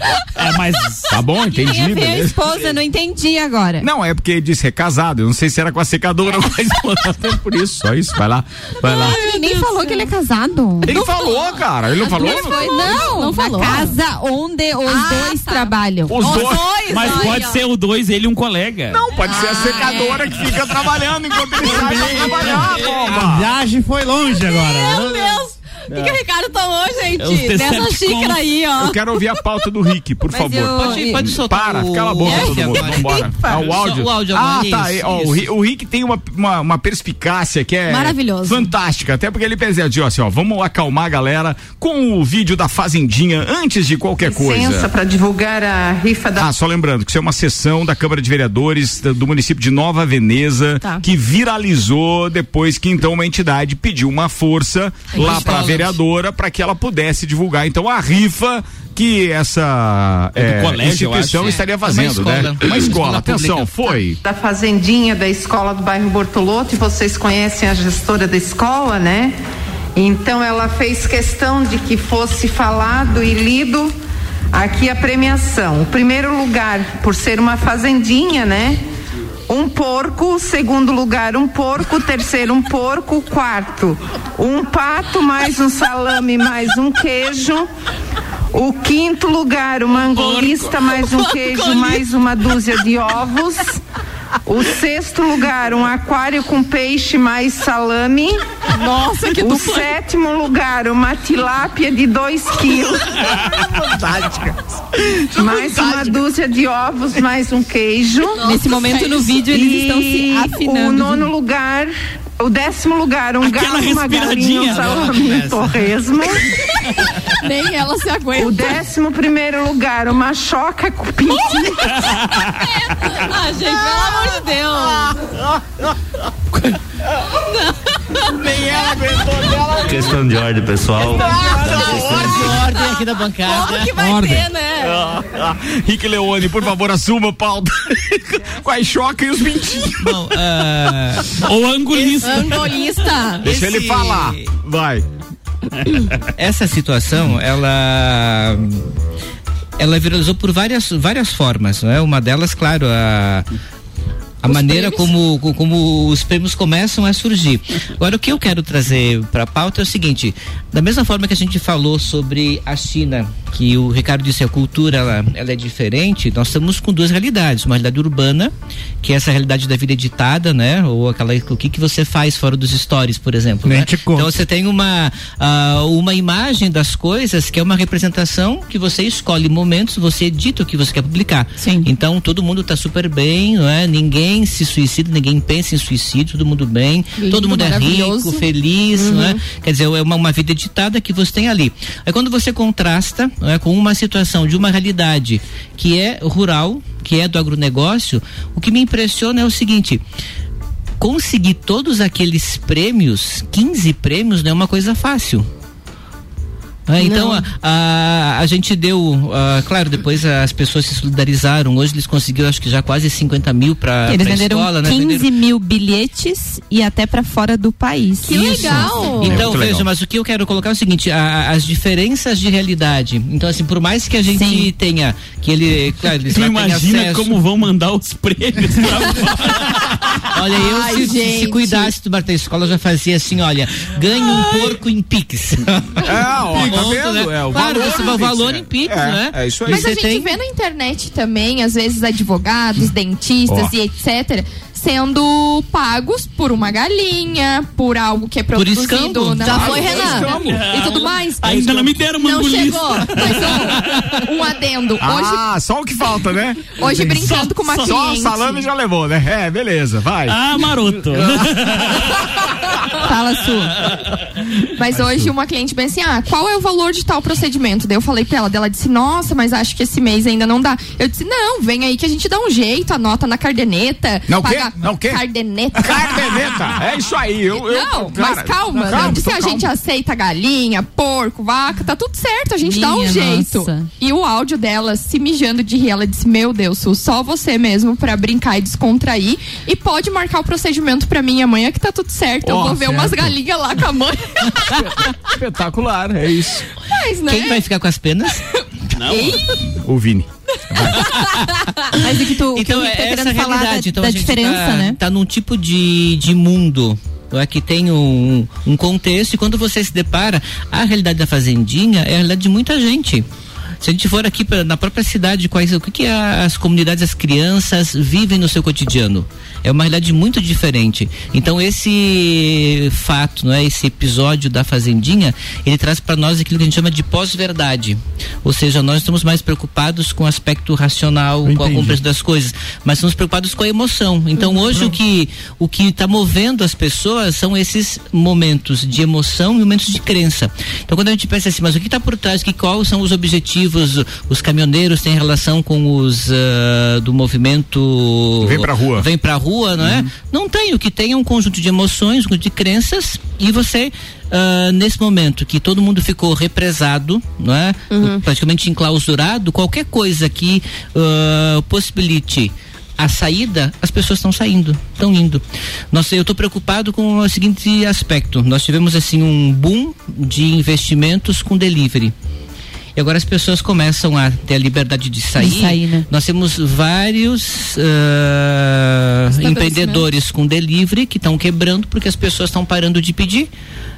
É, mas. Tá bom, Quem entendi, é minha beleza. esposa, não entendi agora. Não, é porque ele disse é casado. Eu não sei se era com a secadora ou com a esposa. Até por isso, só isso. Vai lá, vai lá. Ele nem falou que ele é casado. Ele falou, cara. Ele não falou? Ele foi- não, não falou. Ah, tá. Na casa onde os dois trabalham. Os dois. Mas olha. pode ser o dois, ele e um colega. Não, pode ser a Ah. secadora que fica trabalhando enquanto ele sai pra trabalhar, A bomba. viagem foi longe agora. né? Meu Deus. O que, que o Ricardo tomou, É Os gente? Dessa Decepticons. xícara aí, ó. Eu quero ouvir a pauta do Rick, por favor. eu- Pode- pode soltar Para, o- cala a boca É, todo mundo. agora. Vambora. Ah, o Só áudio. o áudio ah, agora, tá. isso, Ó, o, Ri- o Rick tem uma, uma, uma perspicácia que é Maravilhoso. fantástica. Até porque ele pensa assim, ó, assim, ó, vamos acalmar a galera com o vídeo da Fazendinha antes de qualquer coisa. licença para divulgar a rifa da Ah, só lembrando que isso é uma sessão da Câmara de Vereadores da- do município de Nova Veneza Tá. que viralizou depois que então uma entidade pediu uma força lá para a né? vereadora para que ela pudesse divulgar então a rifa que essa É do eh, colégio, eu instituição acho. estaria É uma fazendo, né? escola. Uma escola, Escola atenção, pública. foi. da fazendinha da escola do bairro Bortoloto, e vocês conhecem a gestora da escola, né? Então ela fez questão de que fosse falado e lido aqui a premiação. O primeiro lugar, por ser uma fazendinha, né? Um porco, segundo lugar um porco, terceiro um porco, quarto um pato, mais um salame, mais um queijo. O quinto lugar, uma angolista, mais um queijo, mais uma dúzia de ovos. O sexto lugar, um aquário com peixe mais salame. Nossa, que O sétimo lugar, uma tilápia de 2 quilos. Mais uma dúzia de ovos, mais um queijo. Nesse momento no vídeo eles estão se afinando. O nono lugar, o décimo lugar, um Aquela galo, uma galinha, respiradinha. um salame, um torresmo. Nem ela se aguenta. O décimo primeiro lugar, uma choca com pintinho. Ah, gente, pelo amor de Deus. Nem ela aguentou dela. Questão de ordem, pessoal. ordem aqui da bancada. Ah, tá Como que vai Ordem. ter, né? Ah, ah. Rick Leone, por favor, assuma a pauta. Com as choca e os mentinhos. Ou angolista. Angolista. Deixa ele Esse- falar. Vai. Essa situação, ela ela viralizou por várias várias formas, não é? Uma delas, claro, a A maneira como, co- como os prêmios começam a surgir. Agora, o que eu quero trazer para a pauta é o seguinte: da mesma forma que a gente falou sobre a China, que o Ricardo disse a cultura ela, ela é diferente, nós estamos com duas realidades. Uma realidade urbana, que é essa realidade da vida editada, né? Ou aquela o que, que você faz fora dos stories, por exemplo. Nem né? te conto. Então, você tem uma, ah, uma imagem das coisas que é uma representação que você escolhe momentos, você edita o que você quer publicar. Sim. Então todo mundo está super bem, não é? Ninguém se suicida, ninguém pensa em suicídio, todo mundo bem, Lindo, todo mundo é rico, maravilhoso. feliz, não Uhum. é? Quer dizer, é uma, uma vida editada que você tem ali. Aí quando você contrasta não é, com uma situação de uma realidade que é rural, que é do agronegócio, o que me impressiona é o seguinte conseguir todos aqueles prêmios, 15 prêmios, não é uma coisa fácil. Ah, então a, a, a gente deu, ah, claro, depois as pessoas se solidarizaram. Hoje eles conseguiram, acho que já quase 50 mil para Eles venderam escola, né? 15 Venderam- mil bilhetes e até pra fora do país. É Que Oh. É Então, veja, mas o que eu quero colocar é o seguinte, a- as diferenças de realidade. Então, assim, por mais que a gente tenha, que ele, claro, eles Tu lá têm imagina acesso- como vão mandar os prêmios pra Olha, eu Ai, se, se gente. cuidasse do Marta Escola, eu já fazia assim, olha, ganha um porco em Pix. É, ó, tá Ponto, vendo? né? É, o claro, valor você em vai o Pix, valor é. em Pix, É, né? é isso aí. Mas a Você gente tem- vê na internet também, às vezes, advogados, dentistas Ó. e etc., sendo pagos por uma galinha, por algo que é Por produzido escambo? na Já foi, Renan. Escambo. E tudo mais. Ainda não me deram uma Não angolista. chegou. Mas um, um adendo. Hoje, Ah, só o que falta, né? Hoje brincando Só- com uma Só cliente. salame já levou, né? É, beleza, vai. Ah, maroto. Fala sua. Mas hoje uma cliente bem assim: ah, qual é o valor de tal procedimento? Daí eu falei pra ela, daí ela disse, nossa, mas acho que esse mês ainda não dá. Eu disse, não, vem aí que a gente dá um jeito, anota na cardeneta. Não, o quê? paga- Não, o quê? Cardeneta. Cardeneta, é isso aí. Eu, eu, não, cara, mas calma, não, calma, não disse tô a calmo. gente aceita galinha, porco, vaca, tá tudo certo, a gente dá um Minha jeito. nossa. E o áudio dela se mijando de rir, ela disse: Meu Deus, Su, só você mesmo pra brincar e descontrair. E pode marcar o procedimento pra mim amanhã que tá tudo certo. Eu Ó, vou ver certo. umas galinhas lá com a mãe. Espetacular, é isso. Mas, né? Quem vai ficar com as penas? Não. O Vini. Mas o que tu o que então, o Rick é tá essa querendo a falar realidade. da, então, da a gente diferença, tá, né? Tá num tipo de, de mundo não é, que tem um, um contexto e quando você se depara, a realidade da fazendinha é a realidade de muita gente. Se a gente for aqui pra, na própria cidade, quais, o que, que a- as comunidades, as crianças vivem no seu cotidiano? É uma realidade muito diferente. Então esse fato, não é, esse episódio da fazendinha, ele traz para nós aquilo que a gente chama de pós-verdade. Ou seja, nós estamos mais preocupados com o aspecto racional, com a entendi. compreensão das coisas, mas estamos preocupados com a emoção. Então hoje o que o que está movendo as pessoas são esses momentos de emoção e momentos de crença. Então quando a gente pensa assim, mas o que está por trás? Que quais são os objetivos? Os caminhoneiros têm relação com os ah, do movimento Vem pra rua. Vem pra rua, não é? Não tem. O que tem é um conjunto de emoções, um conjunto de crenças e você ah, nesse momento que todo mundo ficou represado, não é? praticamente enclausurado, qualquer coisa que ah, possibilite a saída, as pessoas estão saindo, estão indo. Nossa, eu estou preocupado com o seguinte aspecto. Nós tivemos assim um boom de investimentos com delivery. E agora as pessoas começam a ter a liberdade de sair. sair, né? Nós temos vários ah, empreendedores com delivery que estão quebrando porque as pessoas estão parando de pedir.